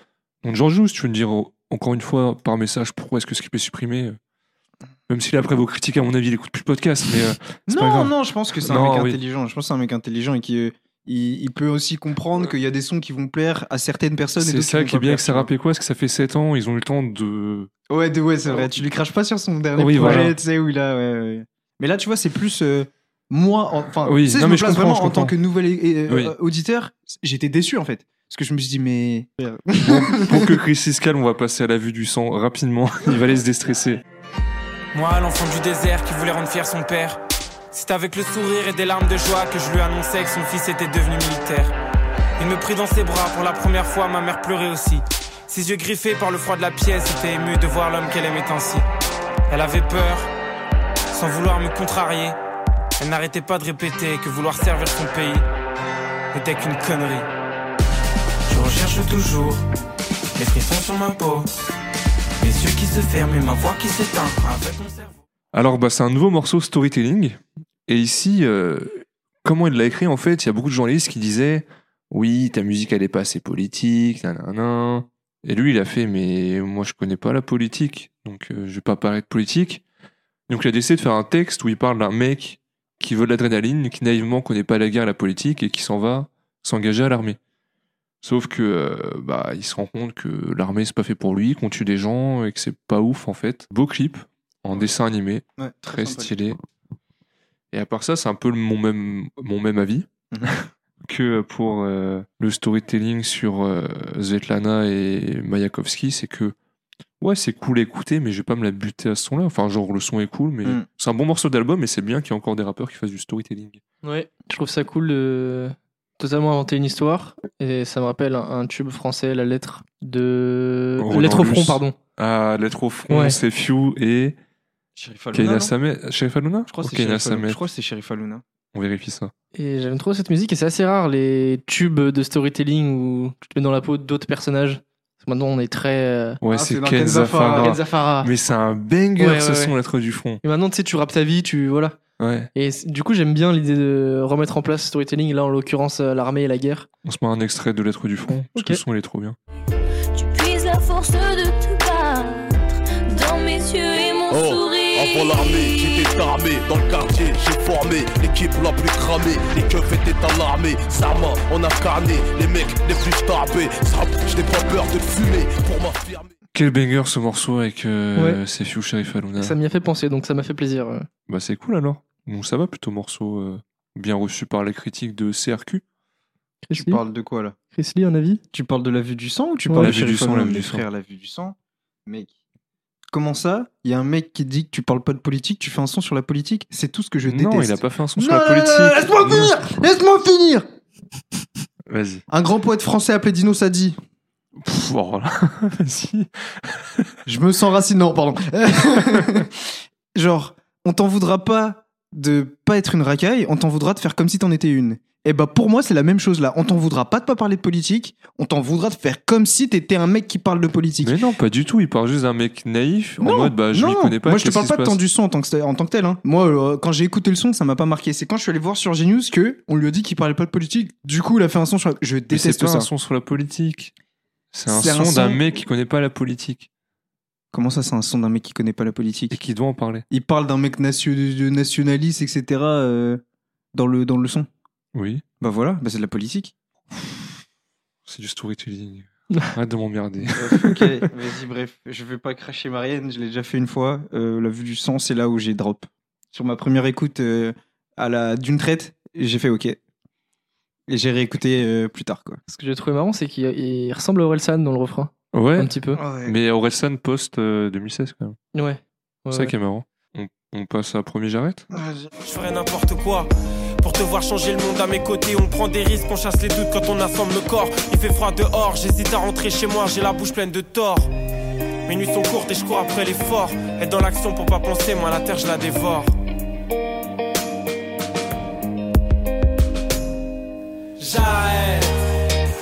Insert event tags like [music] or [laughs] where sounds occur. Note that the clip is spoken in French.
Donc George, si tu veux me dire encore une fois par message pourquoi est-ce que clip est supprimé, Même si après vos critiques, à mon avis, il écoute plus de podcast, mais euh, pas Non, grave. non, je pense que c'est un Non, mec oui. intelligent. Je pense que c'est un mec intelligent et qui euh, il, il peut aussi comprendre qu'il y a des sons qui vont plaire à certaines personnes. C'est ça qui est bien plaire, avec Sarah vois. Pécoise, que ça fait 7 ans, ils ont eu le temps de. Ouais, de- ouais, c'est vrai. Tu lui craches pas sur son dernier Oui, projet, voilà. tu sais, où il a. ouais, ouais. Mais là, tu vois, c'est plus. euh, moi, en- enfin, Oui, non, je me place vraiment en tant que nouvel euh, euh, auditeur, j'étais déçu en fait. Parce que je me suis dit, mais. Pour que [laughs] Chris se calme, on va passer à la vue du sang rapidement. [laughs] Il va aller se déstresser. Moi, l'enfant du désert qui voulait rendre fier son père. C'est avec le sourire et des larmes de joie que je lui annonçais que son fils était devenu militaire. Il me prit dans ses bras pour la première fois, ma mère pleurait aussi. Ses yeux griffés par le froid de la pièce étaient émus de voir l'homme qu'elle aimait ainsi. Elle avait peur, sans vouloir me contrarier. Elle n'arrêtait pas de répéter que vouloir servir son pays n'était qu'une connerie. Alors, bah, c'est un nouveau morceau storytelling. Et ici, euh, comment il l'a écrit En fait, il y a beaucoup de journalistes qui disaient Oui, ta musique, elle est pas assez politique, nanana. Et lui, il a fait Mais moi, je connais pas la politique, donc euh, je vais pas paraître politique. Donc, il a décidé de faire un texte où il parle d'un mec qui veut de l'adrénaline, qui naïvement connaît pas la guerre et la politique et qui s'en va s'engager à l'armée. Sauf que euh, bah il se rend compte que l'armée c'est pas fait pour lui, qu'on tue des gens et que c'est pas ouf en fait. Beau clip en dessin animé, Ouais, très stylé. Et à part ça, c'est un peu mon même mon même avis [laughs] que pour euh, le storytelling sur euh, Svetlana et Mayakovsky, c'est que ouais c'est cool à écouter, mais je vais pas me la buter à ce son-là. Enfin genre le son est cool, mais Mhm. c'est un bon morceau d'album et c'est bien qu'il y ait encore des rappeurs qui fassent du storytelling. Ouais, je trouve ça cool de totalement inventer une histoire. Et ça me rappelle un, un tube français, La Lettre de. Roland Lettre au front, Luce. pardon. Ah, Lettre au front, Ouais. c'est Few et Sheriff Aluna. Sheriff Aluna Je crois que c'est Sheriff Aluna. Samet. Je crois que c'est Sheriff Aluna. On vérifie ça. Et j'aime trop cette musique et c'est assez rare les tubes de storytelling où tu te mets dans la peau d'autres personnages. Maintenant on est très. euh, Ouais, Ah, c'est c'est dans Ken Ken Zafara. Zafara. Ken Zafara. Mais c'est un banger Ouais, ce ouais, son. Lettre du front. Et maintenant tu sais, tu rappes ta vie, tu. Voilà. Ouais. Et du coup, j'aime bien l'idée de remettre en place le storytelling, là en l'occurrence euh, l'armée et la guerre. On se met un extrait de Lettre du front. Parce que Ok. le son, il est trop bien. Tu puises la force de te battre dans mes yeux et mon Oh, sourire. Avant l'armée, j'étais armé dans le quartier, j'ai formé l'équipe la plus cramée, les keufs étaient alarmés, Sama, on a carné, les mecs les plus starbés, je n'ai pas peur de fumer pour m'affirmer. Quel banger ce morceau avec euh, Ouais. c'est Few Sheriff Aluna. Ça m'y a fait penser, donc ça m'a fait plaisir. euh. Bah c'est cool alors. Donc ça va plutôt morceau euh, bien reçu par les critiques de CRQ. Chris Tu Lee, parles de quoi là? Chris Lee, un avis? Tu parles de la vue du sang ou tu Ouais. parles La de vue du sang, la vue du sang. frère, la vue du sang Mec. Comment ça? Il y a un mec qui dit que tu parles pas de politique, tu fais un son sur la politique C'est tout ce que je déteste. non, il a pas fait un son sur Non, la politique. Laisse-moi finir Laisse-moi finir Vas-y. Un grand poète français appelé Dino Sadi. Pff, oh là. [laughs] Vas-y. Je me sens racine. Non, pardon. [laughs] [laughs] Genre, on t'en voudra pas de pas être une racaille, on t'en voudra de faire comme si t'en étais une. Et bah pour moi, c'est la même chose là. On t'en voudra pas de pas parler de politique, on t'en voudra de faire comme si t'étais un mec qui parle de politique. Mais non, pas du tout. Il parle juste d'un mec naïf en mode bah je m'y connais pas. Moi, je te parle pas de temps du son en tant que, en tant que tel. hein. Moi, euh, quand j'ai écouté le son, ça m'a pas marqué. C'est quand je suis allé voir sur Genius que on lui a dit qu'il parlait pas de politique. Du coup, il a fait un son sur. la- Je déteste pas ça. un son sur la politique. C'est un un son d'un son- mec qui connaît pas la politique Comment ça, c'est un son d'un mec qui connaît pas la et politique qui doit en parler. Il parle d'un mec nation- de nationaliste, etc. euh, dans le dans le son. Oui, Bah voilà, bah c'est de la politique. c'est du storytelling. Arrête de m'emmerder. [laughs] ok, vas-y, bref. Je vais pas cracher Marianne, je l'ai déjà fait une fois. Euh, la vue du sang, c'est là où j'ai drop. Sur ma première écoute euh, à la d'une traite, j'ai fait OK. Et j'ai réécouté euh, plus tard, quoi. Ce que j'ai trouvé marrant, c'est qu'il il ressemble à Orelsan dans le refrain, Ouais, un petit peu. mais Orelsan post euh, 2016 quand même. Ouais. C'est ça qui est marrant. On, on passe à premier j'arrête Je ferais n'importe quoi pour te voir changer le monde à mes côtés. On prend des risques, on chasse les doutes quand on assemble le corps. Il fait froid dehors, j'hésite à rentrer chez moi, j'ai la bouche pleine de tort. Mes nuits sont courtes et je cours après l'effort. Être dans l'action pour pas penser, moi la terre je la dévore. J'arrête,